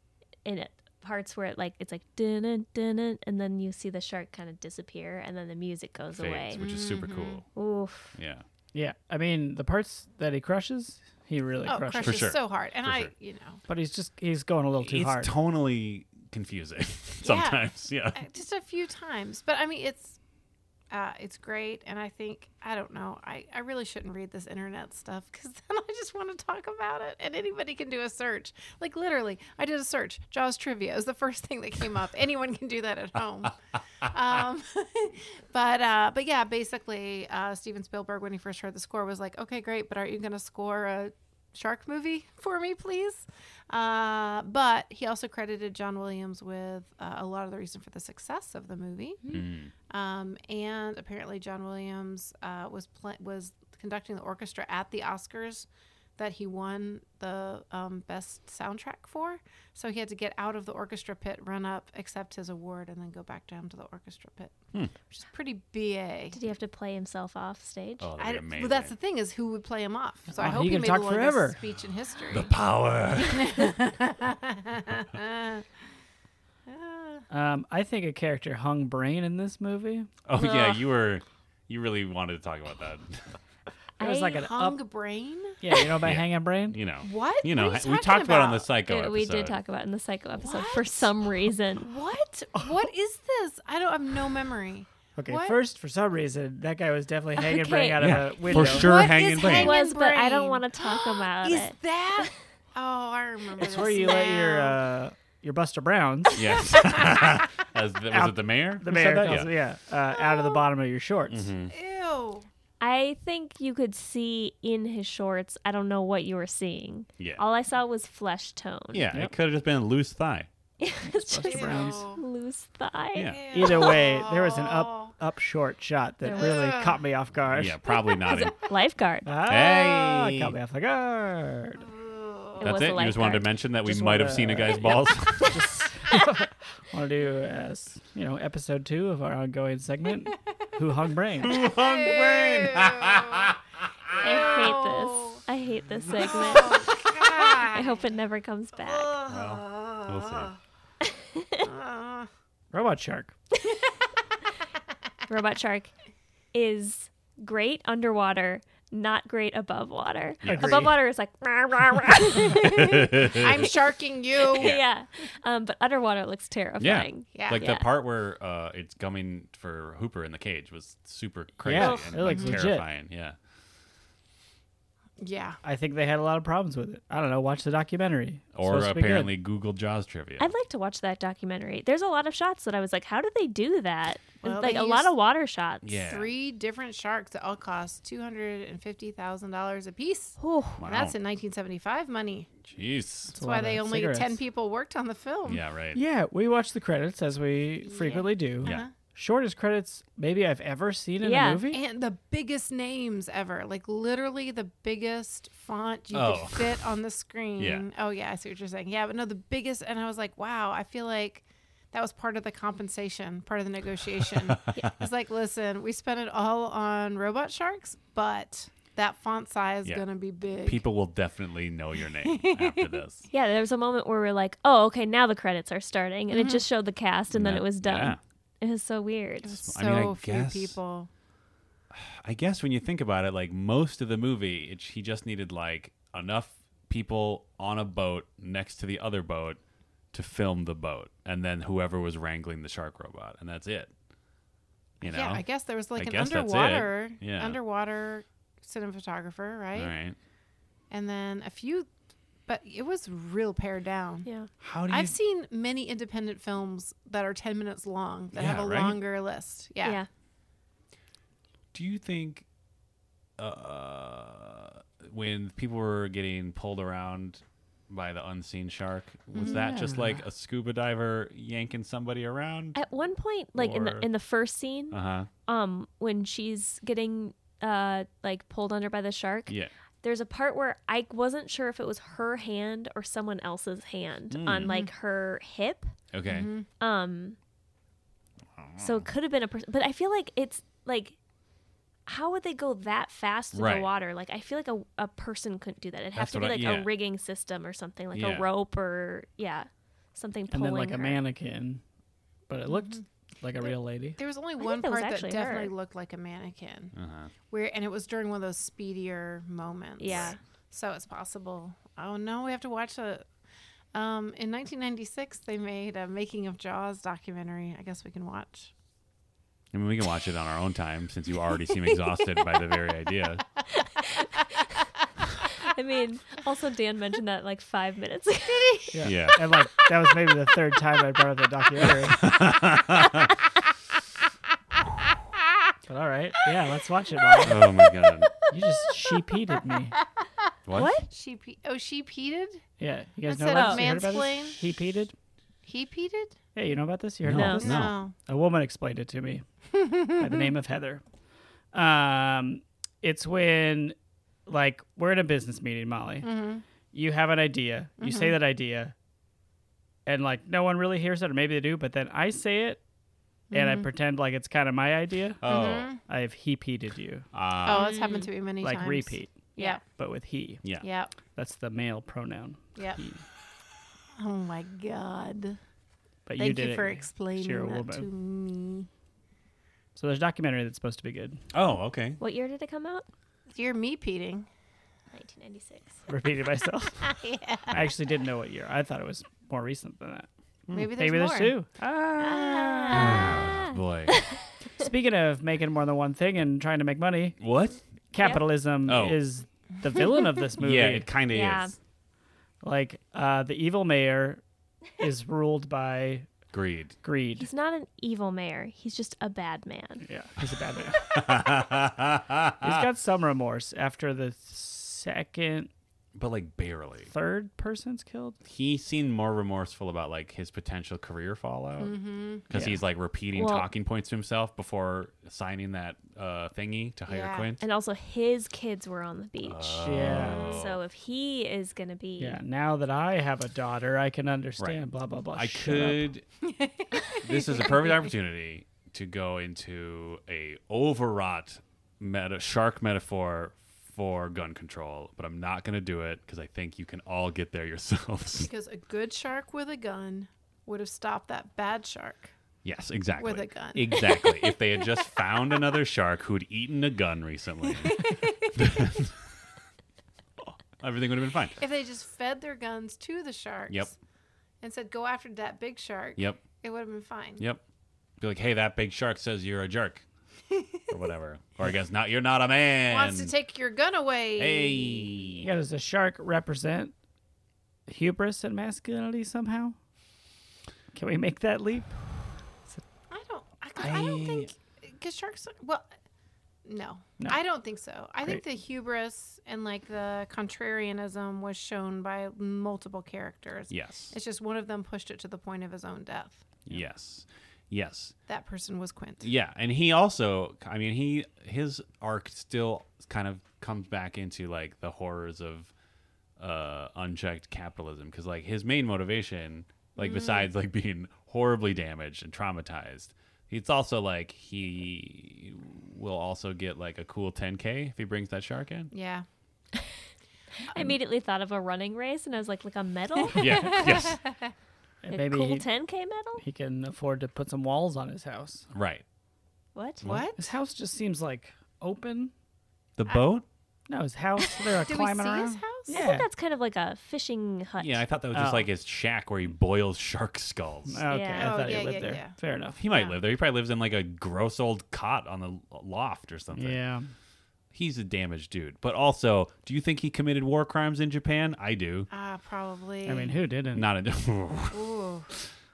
in it, parts where it like it's like dun dun and then you see the shark kind of disappear and then the music goes Fades, away. which is super cool. Oof. Yeah. Yeah. I mean, the parts that he crushes, he really Oh, crushes. crushes sure. so hard. And For I, sure. you know, But he's just he's going a little too it's hard. tonally confusing sometimes. Yeah. Uh, just a few times but i mean it's uh, it's great and i think i don't know i, I really shouldn't read this internet stuff because then i just want to talk about it and anybody can do a search like literally i did a search jaws trivia is the first thing that came up anyone can do that at home um, but uh, but yeah basically uh, steven spielberg when he first heard the score was like okay great but aren't you going to score a shark movie for me, please. Uh, but he also credited John Williams with uh, a lot of the reason for the success of the movie. Mm. Um, and apparently, John Williams uh, was pl- was conducting the orchestra at the Oscars that he won the um, best soundtrack for. So he had to get out of the orchestra pit, run up, accept his award, and then go back down to the orchestra pit, Hmm. which is pretty ba. Did he have to play himself off stage? Oh, I, that'd be amazing. well, that's the thing is who would play him off. So I Oh, hope he he, can made talk the longest forever. speech in history. power. Um, I think a character hung brain in this movie. oh yeah, Ugh. you were you really wanted to talk about that. It was I like an Hung up. brain? Yeah, you know about Yeah. hanging brain. You know. What? You know, What are you we talking talked about it on the about? psycho Did- we did episode. talk about it in the psycho episode for What? some reason. What? What is this? I don't have no memory. Okay, What? first for some reason that guy was definitely hanging brain Okay. out Yeah, of a window. for sure, What is hanging It brain. hanging- was, but I don't brain. want to talk about Is it. that? Oh, I remember. It's this where you let your now. uh, your Buster Browns, Yes. As the, was it the mayor? the who mayor, said that? Oh. calls it, yeah, uh, out of the bottom of your shorts. Mm-hmm. Ew. I think you could see in his shorts. I don't know what you were seeing. Yeah. All I saw was flesh tone. Yeah. Yep. It could have just been a loose thigh. It's just Ew. Browns. loose thigh. Yeah. Ew. Either way, there was an Aw. up up short shot that There really was. caught me off guard. Yeah, probably not. in- Lifeguard. Ah, Hey. caught me off guard. Ugh. It That's was it. a You just wanted to lifeguard. mention that we Just might have wanna- seen a guy's balls. Want to do, uh, s- you know, episode two of our ongoing segment, "Who Hung Brain." Hung brain. I hate this. I hate this segment. Oh, God. I hope it never comes back. Well, we'll see. Robot Shark. Robot Shark is great underwater, not great above water. Agree. Above water is like rah, rah, rah. I'm sharking you. yeah. Um, but underwater it looks terrifying. Yeah. Like Yeah. the part where uh, it's coming for Hooper in the cage was super crazy Yeah, and it like looks legit. terrifying. Yeah. Yeah. I think they had a lot of problems with it. I don't know. Watch the documentary. It's Or supposed to be good. apparently Google Jaws trivia. I'd like to watch that documentary. There's a lot of shots that I was like, how do they do that? Well, like they a lot use- of water shots. Yeah. Three different sharks that all cost two hundred and fifty thousand dollars a piece. Whew. Wow. And that's in nineteen seventy five money. Jeez. a That's why lot they of only ten cigarettes. people worked on the film. Yeah, right. Yeah, we watch the credits as we frequently do. Yeah. Uh-huh. Shortest credits maybe I've ever seen in Yeah. a movie. And the biggest names ever, like literally the biggest font you Oh. could fit on the screen. Oh yeah, I see what you're saying. Yeah, but no, the biggest. And I was like, wow, I feel like that was part of the compensation, part of the negotiation. It's like, listen, we spent it all on robot sharks, but that font size Yeah. is gonna be big. People will definitely know your name after this. Yeah, there was a moment where we are like, oh, okay, now the credits are starting. And it just showed the cast and then Yeah. it was done. Yeah. Mm-hmm. It was so weird. so I mean, I few guess- people. I guess when you think about it, like most of the movie, it, he just needed like enough people on a boat next to the other boat to film the boat, and then whoever was wrangling the shark robot, and that's it. You know, Yeah, I guess there was like I an guess that's it. underwater, Yeah. underwater cinematographer, all right? right. And then a few, but it was real pared down. Yeah. How do you? I've seen many independent films that are 10 minutes long that have Yeah, a right? longer list. Yeah. yeah. do you think uh, when people were getting pulled around by the unseen shark, was that Mm. just like a scuba diver yanking somebody around? At one point, like in the Or- in the first scene, Uh huh. um, when she's getting uh like pulled under by the shark, Yeah. there's a part where I wasn't sure if it was her hand or someone else's hand Hmm. on like her hip. Okay. Mm-hmm. Um, Ah. so it could have been a person, but I feel like it's like, how would they go that fast through Right. the water? Like, I feel like a, a person couldn't do that. It'd have That's to be what I- like yeah. a rigging system or something, like Yeah. a rope or yeah, something and pulling then like a her. mannequin, but it looked like a real lady. There was only think one that was part that, actually definitely her. looked like a mannequin. Uh huh. Where and it was during one of those speedier moments. Yeah. So it's possible. Oh no, we have to watch a um, in 1996, they made a Making of Jaws documentary. I guess we can watch. I mean, we can watch it on our own time since you already seem exhausted by the very idea. I mean, also Dan mentioned that like five minutes ago. Yeah. Yeah. and like that was maybe the third time I brought up the documentary. but all right, yeah, let's watch it. Mom. Oh my god. You just sheep-heated me. What? She pe- oh she peated? Yeah, you guys That's know it, about oh. this? You heard about mansplain. this? Sheep-heated? He peated? Yeah, you know about this? You heard No. about this? No. A woman explained it to me by the name of Heather. Um, it's when, like, we're in a business meeting, Molly. Mm-hmm. You have an idea. You say that idea, and like no one really hears it, or maybe they do, but then I say it, and Mm-hmm. I pretend like it's kind of my idea. Oh. I have heated you, Uh, Oh, it's happened to me many Um, like times. repeat, Yep. but with he. yeah. Yep. That's the male pronoun. Yep. Oh my god. But you Thank did you, for it. explaining You're a that woman. to me. So there's a documentary that's supposed to be good. Oh, okay. What year did it come out? You're me peating. 1996. Repeated myself. I actually didn't know what year. I thought it was more recent than that. Maybe there's Mm, Maybe more. there's two. Ah. Boy. Speaking of making more than one thing and trying to make money, what? capitalism Oh. is the villain of this movie. Yeah, it kind of Yeah. is. Like uh, the evil mayor is ruled by Greed. greed. He's not an evil mayor. He's just a bad man. Yeah, he's a bad man. he's Ah. got some remorse after the second, But like barely. third person's killed. He seemed more remorseful about like his potential career fallout because Yeah. he's like repeating Well- talking points to himself before signing that uh, thingy to hire Yeah. Quinn. And also, his kids were on the beach. Oh. Yeah. So if he is going to be. Yeah. Now that I have a daughter, I can understand. Right. Blah blah Oh, blah. I Shut up. could. this is a perfect opportunity to go into a overwrought meta, shark metaphor for gun control, but I'm not going to do it because I think you can all get there yourselves. Because a good shark with a gun would have stopped that bad shark. yes, exactly. With a gun. Exactly. if they had just found another shark who'd eaten a gun recently, then everything would have been fine. If they just fed their guns to the sharks Yep. and said, go after that big shark, Yep. it would have been fine. Yep. Be like, hey, that big shark says you're a jerk. or whatever. or I guess not. You're not a man. Wants to take your gun away. Hey. Yeah, does the shark represent hubris and masculinity somehow? Can we make that leap? I don't. I, 'cause I I- don't think because sharks. Well, no, No. I don't think so. I think the hubris and like the contrarianism was shown by multiple characters. Yes. It's just one of them pushed it to the point of his own death. Yes. Yes. That person was Quint. Yeah, and he also, I mean, he his arc still kind of comes back into like the horrors of uh unchecked capitalism because like his main motivation, like besides like being horribly damaged and traumatized, it's also like he will also get like a cool 10k if he brings that shark in. Yeah. I immediately thought of a running race, and I was like, like a medal, Yeah. yes. And a maybe cool he, 10k medal. he can afford to put some walls on his house. Right. What? What? His house just seems like open. The boat. No, his house. They're Did we see climbing around. his house? I Yeah. think that's kind of like a fishing hut. Yeah, I thought that was just Oh. like his shack where he boils shark skulls. Okay, Yeah. I thought Oh, yeah, he lived yeah, there. yeah. Fair enough. He might Yeah. live there. He probably lives in like a gross old cot on the loft or something. Yeah. He's a damaged dude. But also, do you think he committed war crimes in Japan? I do. Ah, probably. I mean, who didn't? Not a. Ooh,